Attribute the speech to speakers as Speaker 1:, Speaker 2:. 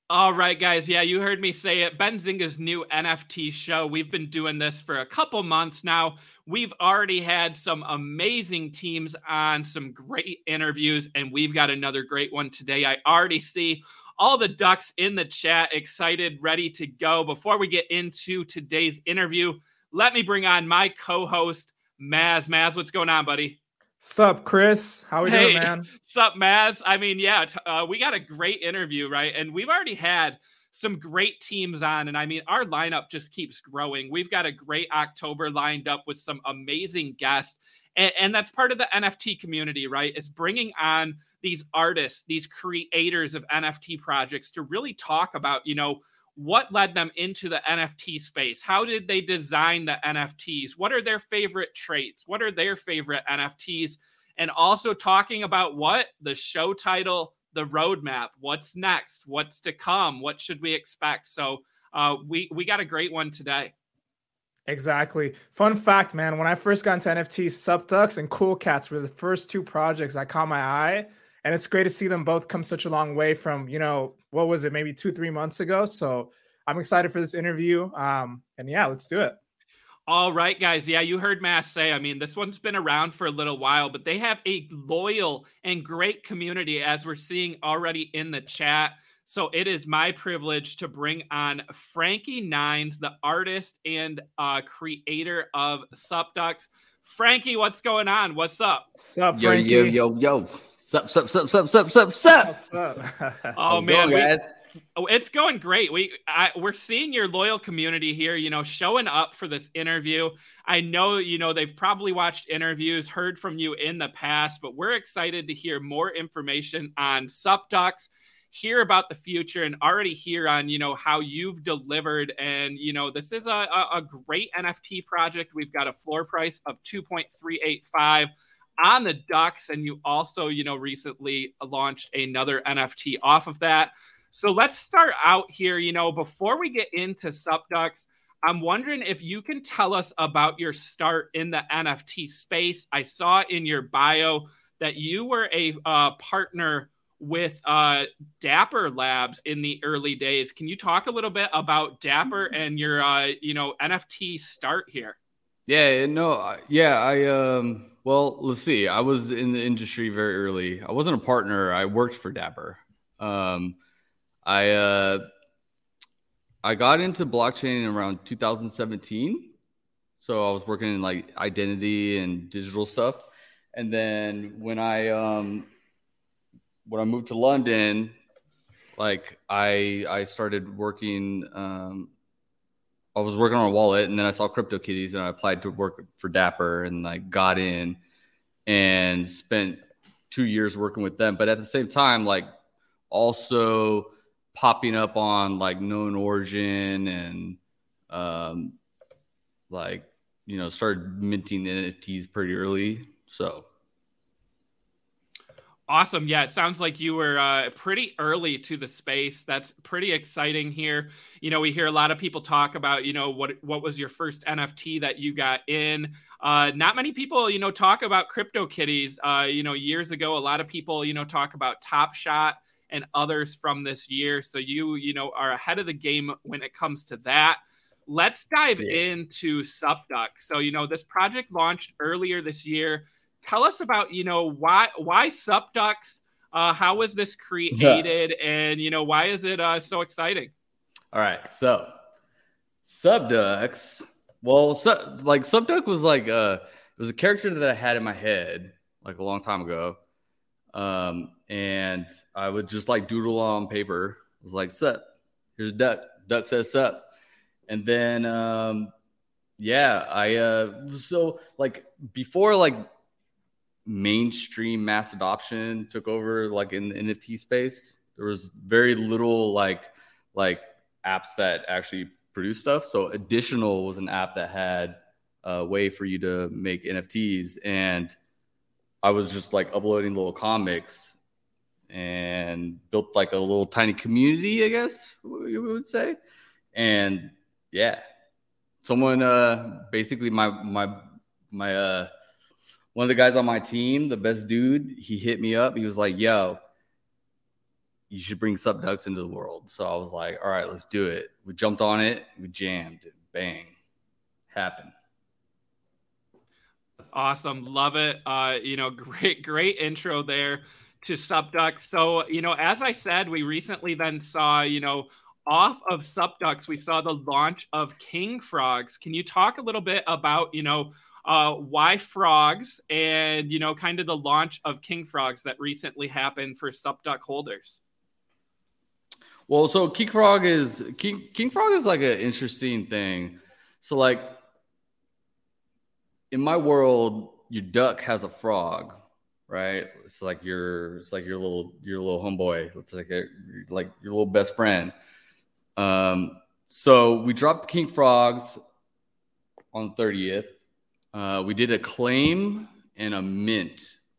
Speaker 1: All right, guys. Yeah, you heard me say it. Benzinga's new NFT show. We've been doing this for a couple months now. We've already had some amazing teams on, some great interviews, and we've got another great one today. I already see all the ducks in the chat excited, ready to go. Before we get into today's interview, let me bring on my co host, Maz. Maz, what's going on, buddy?
Speaker 2: Sup, Chris? How we hey, doing, man?
Speaker 1: Sup, Maz? I mean, yeah, uh, we got a great interview, right? And we've already had some great teams on, and I mean, our lineup just keeps growing. We've got a great October lined up with some amazing guests, and, and that's part of the NFT community, right? Is bringing on these artists, these creators of NFT projects to really talk about, you know, what led them into the NFT space? How did they design the NFTs? What are their favorite traits? What are their favorite NFTs? And also talking about what the show title, the roadmap, what's next, what's to come, what should we expect? So uh, we we got a great one today.
Speaker 2: Exactly. Fun fact, man. When I first got into NFT, SupDucks and Cool Cats were the first two projects that caught my eye and it's great to see them both come such a long way from you know what was it maybe two three months ago so i'm excited for this interview um and yeah let's do it
Speaker 1: all right guys yeah you heard Maz say i mean this one's been around for a little while but they have a loyal and great community as we're seeing already in the chat so it is my privilege to bring on Franky Nines, the artist and uh, creator of SupDucks. Franky, what's going on? What's up?
Speaker 2: Sup, Frankie?
Speaker 3: Yo, yo, yo, yo. Sup, sup, sup, sup, sup, sup, sup.
Speaker 1: oh man, going, guys. We, oh, it's going great. We I, we're seeing your loyal community here. You know, showing up for this interview. I know you know they've probably watched interviews, heard from you in the past, but we're excited to hear more information on SupDucks hear about the future and already hear on you know how you've delivered and you know this is a, a, a great nft project we've got a floor price of 2.385 on the Ducks, and you also, you know, recently launched another NFT off of that. So let's start out here. You know, before we get into SupDucks, I'm wondering if you can tell us about your start in the NFT space. I saw in your bio that you were a uh, partner with uh, Dapper Labs in the early days. Can you talk a little bit about Dapper and your, uh, you know, NFT start here?
Speaker 3: Yeah, no, yeah, I um well, let's see. I was in the industry very early. I wasn't a partner. I worked for Dapper. Um, I uh, I got into blockchain in around 2017. So I was working in like identity and digital stuff. And then when I um, when I moved to London, like I I started working. Um, I was working on a wallet and then I saw CryptoKitties and I applied to work for Dapper and like got in and spent two years working with them. But at the same time, like also popping up on like known origin and um like you know started minting NFTs pretty early. So
Speaker 1: Awesome. Yeah, it sounds like you were uh, pretty early to the space. That's pretty exciting here. You know, we hear a lot of people talk about, you know, what what was your first NFT that you got in. Uh, not many people, you know, talk about CryptoKitties. Uh, you know, years ago, a lot of people, you know, talk about Top Shot and others from this year. So you, you know, are ahead of the game when it comes to that. Let's dive yeah. into SupDuck. So, you know, this project launched earlier this year tell us about you know why why SupDucks. Uh, how was this created, yeah. and you know why is it uh, so exciting?
Speaker 3: All right, so SupDucks. Well, su- like SupDuck was like uh, it was a character that I had in my head like a long time ago. Um, and I would just like doodle on paper. I was like, "Sup, here's a duck. Duck says sup," and then um, yeah, I uh, so like before like mainstream mass adoption took over like in the NFT space, there was very little like like apps that actually produce stuff. So Additional was an app that had a way for you to make NFTs, and I was just like uploading little comics and built like a little tiny community, I guess you would say. And yeah, someone uh basically my my my uh one of the guys on my team, the best dude, he hit me up. He was like, "Yo, you should bring Sup Ducks into the world." So I was like, "All right, let's do it." We jumped on it, we jammed, It. bang, happened.
Speaker 1: Awesome, love it. Uh, you know, great, great intro there to SupDucks So you know, as I said, we recently then saw you know off of Sup Ducks, we saw the launch of King Frogs. Can you talk a little bit about you know? Uh, why frogs and you know kind of the launch of king frogs that recently happened for SupDuck holders?
Speaker 3: Well so king frog is king king frog is like an interesting thing. So like in my world your duck has a frog right? It's like your it's like your little your little homeboy. It's like a, like your little best friend. Um so we dropped king frogs on the 30th uh, we did a claim and a mint,